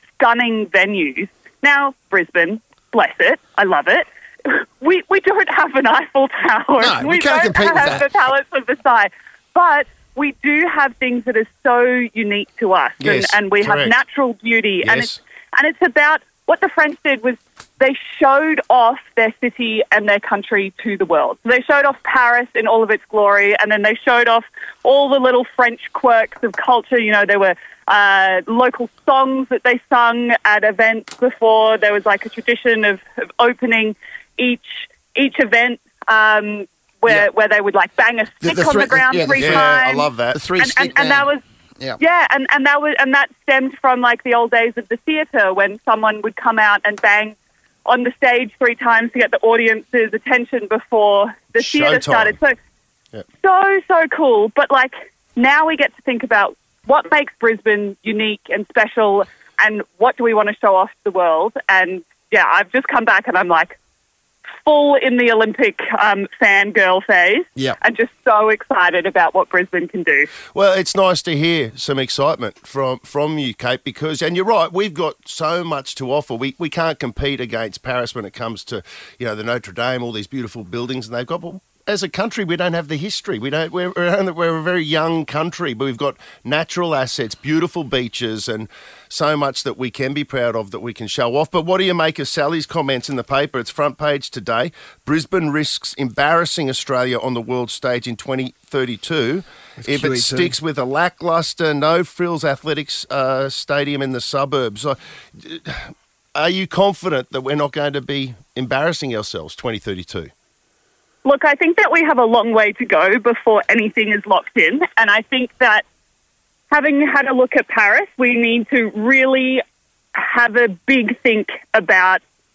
stunning venues. Now, Brisbane, bless it, I love it. We, we don't have an Eiffel Tower. No, we can't don't compete with have that. the Palace of Versailles. But we do have things that are so unique to us. Yes, and, and we correct. have natural beauty. And it's And it's about what the French did was they showed off their city and their country to the world. They showed off Paris in all of its glory, and then they showed off all the little French quirks of culture. You know, there were uh, local songs that they sung at events before. There was like a tradition of, of opening each each event um, where Yeah. where they would like bang a stick the on three- the ground yeah, three Yeah, times. I love that. The three and, stick and, and that was Yeah. yeah, and, and that was and that stemmed from like the old days of the theatre when someone would come out and bang on the stage three times to get the audience's attention before the theatre started. So Yeah. so so cool. But like now we get to think about what makes Brisbane unique and special, and what do we want to show off to the world? And yeah, I've just come back and I'm like full in the Olympic um, fangirl phase. Yeah. and just so excited about what Brisbane can do. Well, it's nice to hear some excitement from from you, Cate, because and you're right, we've got so much to offer. We we can't compete against Paris when it comes to you know the Notre Dame, all these beautiful buildings, and they've got. But as a country, we don't have the history. We don't. We're we're, a very young country, but we've got natural assets, beautiful beaches, and so much that we can be proud of that we can show off. But what do you make of Sally's comments in the paper? It's front page today. Brisbane risks embarrassing Australia on the world stage in 2032 if it QE2. sticks with a lackluster, no frills athletics uh, stadium in the suburbs. Are you confident that we're not going to be embarrassing ourselves 2032? Look, I think that we have a long way to go before anything is locked in. And I think that having had a look at Paris, we need to really have a big think about